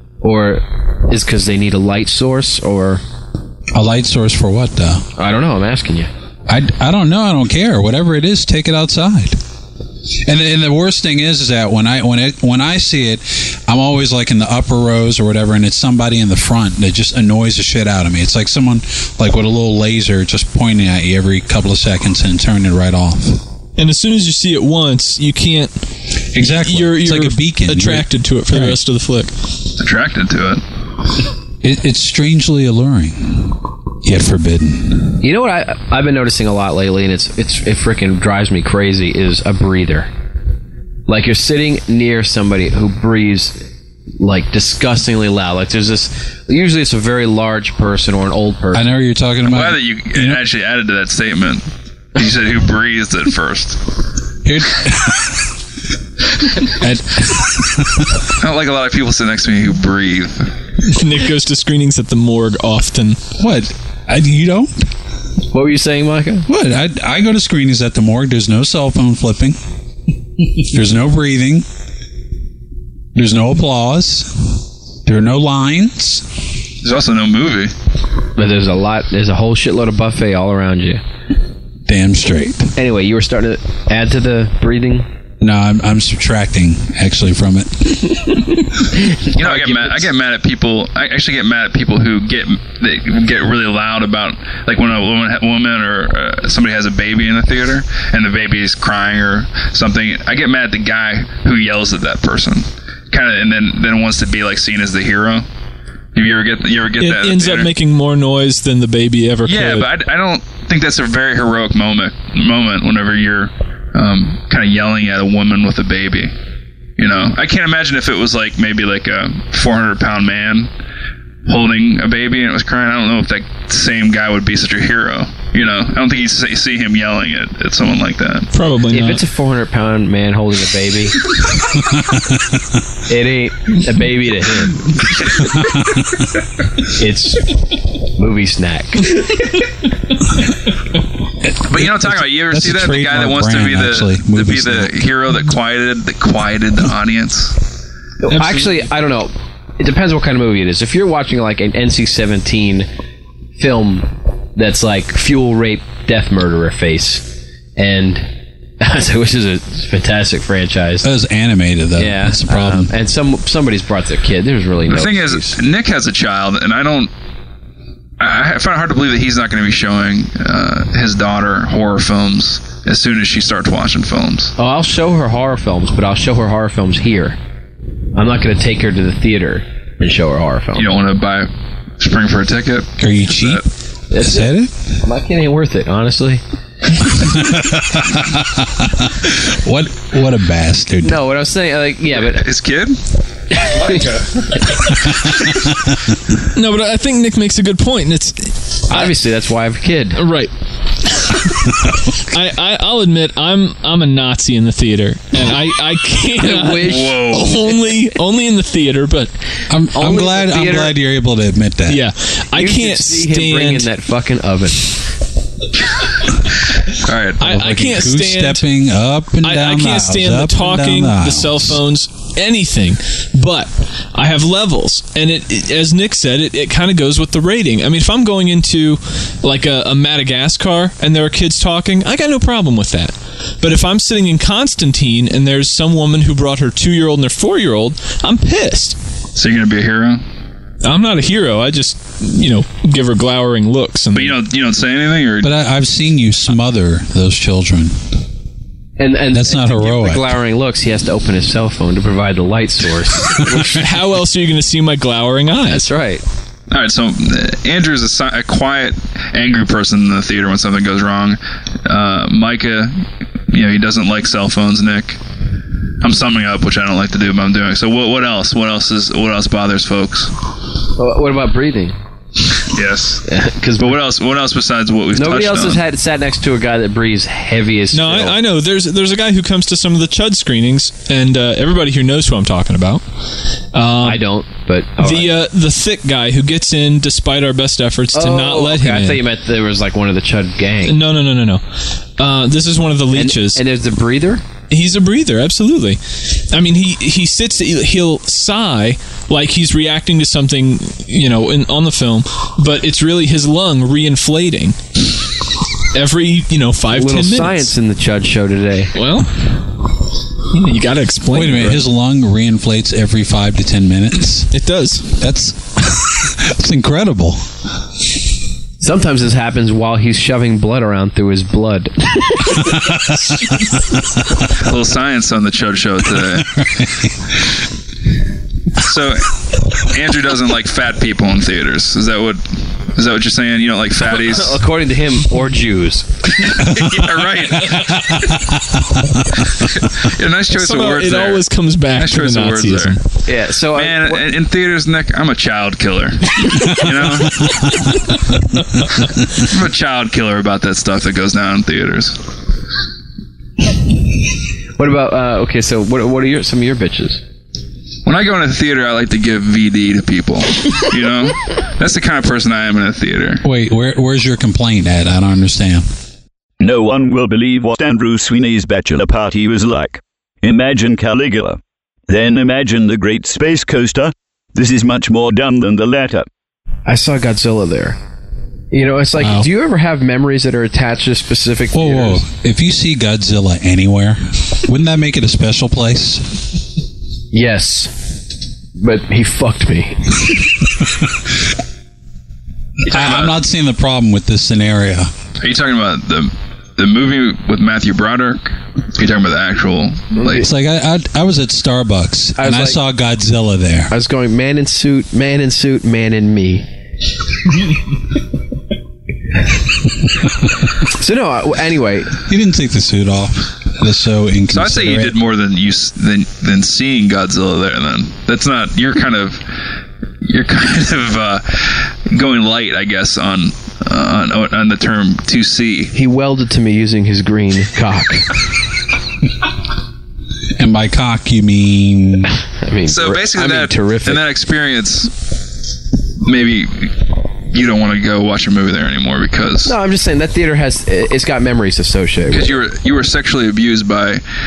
or is because they need a light source, or a light source for what though? I don't know. I'm asking you. I, I don't know. I don't care. Whatever it is, take it outside. And, and the worst thing is, is that when I when it when I see it, I'm always like in the upper rows or whatever, and it's somebody in the front that just annoys the shit out of me. It's like someone like with a little laser just pointing at you every couple of seconds and turning it right off. And as soon as you see it once, you can't. Exactly, You're, it's you're like a beacon. attracted to it for the Right. rest of the flick. Attracted to it. It, it's strangely alluring, yet forbidden. You know what I I've been noticing a lot lately, and it's it's it freaking drives me crazy is a breather. Like you're sitting near somebody who breathes like disgustingly loud. Like there's this. Usually it's a very large person or an old I person. know what you're talking about. Glad that you actually added to that statement. You said who breathed at first. Here- And- I don't like a lot of people sit next to me who breathe. Nick goes to screenings at the morgue often. what? I, you don't? What were you saying, Micah? What? I, I go to screenings at the morgue. There's no cell phone flipping. There's no breathing. There's no applause. There are no lines. There's also no movie. But there's a lot. There's a whole shitload of buffet all around you. Damn straight. Anyway, you were starting to add to the breathing. No, I'm, I'm subtracting actually from it. You know, I get mad. I get mad at people. I actually get mad at people who get they get really loud about like when a woman, woman or uh, somebody has a baby in the theater and the baby is crying or something. I get mad at the guy who yells at that person, kind of, and then then wants to be like seen as the hero. You ever get you ever get It that? at the ends up theater? making more noise than the baby ever Yeah, could. but I, I don't think that's a very heroic moment. Moment whenever you're um, kind of yelling at a woman with a baby. You know, I can't imagine if it was like maybe like a 400 pound man holding a baby and it was crying. I don't know if that same guy would be such a hero. You know, I don't think you see see him yelling at, at someone like that. Probably If not. it's a 400 pound man holding a baby, it ain't a baby to him. it's movie snack. But you know what I'm talking about? You ever That's see a that the guy that trademark wants to brand, be the actually, to be movies the now. hero that quieted that quieted the audience? Actually, I don't know. It depends what kind of movie it is. If you're watching like an NC-17 film that's like fuel rape death murderer face, and which is a fantastic franchise. That was animated though. Yeah, that's the problem. um, and some somebody's brought their kid. There's really no. The thing excuse. is, Nick has a child, and I don't. I I find it hard to believe that he's not going to be showing uh, his daughter horror films as soon as she starts watching films. Oh, I'll show her horror films, but I'll show her horror films here. I'm not going to take her to the theater and show her horror films. You don't want to buy spring for a ticket. are you cheap? Is that it? My kid ain't worth it, honestly. What? What a bastard. No, what I was saying, like, yeah, but His kid? no, but I think Nick makes a good point, and it's Uh, obviously that's why I have a kid. right. I, I I'll admit I'm I'm a Nazi in the theater, and I I can't I wish. Whoa. only only in the theater, but I'm, I'm Only glad. the I'm theater- glad you're able to admit that. yeah, I You should can't see him bring in stand. that fucking oven. All right. I, I can't Who's stand stepping up and down I, I the can't aisles, stand the up and down talking, the, aisles. cell phones, anything. But I have levels, and it, it- as Nick said, it, it kind of goes with the rating. I mean, if I'm going into like a, a Madagascar and there are kids talking, I got no problem with that. But if I'm sitting in Constantine and there's some woman who brought her two year old and their four year old, I'm pissed. So you're going to be a hero? I'm not a hero. I just, you know, give her glowering looks. And But you don't you don't say anything or But I, I've seen you smother those children. And and That's not to give the heroic. glowering looks. He has to open his cell phone to provide the light source. how else are you going to see my glowering eyes? That's right. All right, so uh, Andrew's a, si- a quiet, angry person in the theater when something goes wrong. Uh, Micah, you know, he doesn't like cell phones. Nick, I'm summing up, which I don't like to do, but I'm doing. it. So what? What else? What else is? What else bothers folks? Well, What about breathing? Yes. Because But what else? What else besides what we've nobody touched else on? has had sat next to a guy that breathes heavy as No, hell. I, I know. There's there's a guy who comes to some of the Chud screenings, and uh, everybody here knows who I'm talking about. Um, I don't. But all right. the uh, the thick guy who gets in despite our best efforts to Oh, not let okay, him I in. thought you meant there was like one of the Chud gang. no, no, no, no, no. Uh, this is one of the And, leeches. and there's the breather. He's a breather, absolutely. I mean, he he sits. He'll sigh like he's reacting to something, you know, in, on the film, but it's really his lung reinflating every, you know, five little ten minutes. science in the Chud show today. Well, you, know, you got to explain. Wait a minute, bro. his lung reinflates every five to ten minutes. it does. That's that's incredible. Sometimes this happens while he's shoving blood around through his blood. a little science on the Chud Show today. so Andrew doesn't like fat people in theaters. Is that what? Is that what you're saying? You don't like fatties? According to him, or Jews. yeah, right. yeah, nice choice Somehow of words it there. always comes back nice to the choice of words there. Nazism. Yeah. So I- Man, what- in- in theaters, Nick, I'm a child killer. you know, I'm a child killer about that stuff that goes down in theaters. what about? Uh, okay, so what? What are your some of your bitches? When I go in a theater, I like to give VD to people. You know, that's the kind of person I am in a theater. Wait, where, where's your complaint at? I don't understand. No one will believe what Andrew Sweeney's bachelor party was like. Imagine Caligula. Then imagine the great space coaster. This is much more dumb than the latter. I saw Godzilla there. You know, it's like, Wow. do you ever have memories that are attached to specific Whoa, whoa! theaters? If you see Godzilla anywhere, wouldn't that make it a special place? Yes, but he fucked me. I, I'm not seeing the problem with this scenario. Are you talking about the the movie with Matthew Broderick? Are you talking about the actual like? It's like I, I, I was at Starbucks I was and I like- saw Godzilla there. I was going man in suit, man in suit, man in me. so no. I- Anyway, You didn't take the suit off. That's so inconsiderate. So I'd say you did more than you s- than than seeing Godzilla there. Then that's not you're kind of you're kind of uh, going light, I guess, on uh, on on the term to see. he welded to me using his green cock. And by cock, you mean I mean, So ter- basically, I mean, that terrific. and that experience, maybe you don't want to go watch a movie there anymore because no, I'm just saying that theater has it- it's got memories associated. with because it. you were you were sexually abused by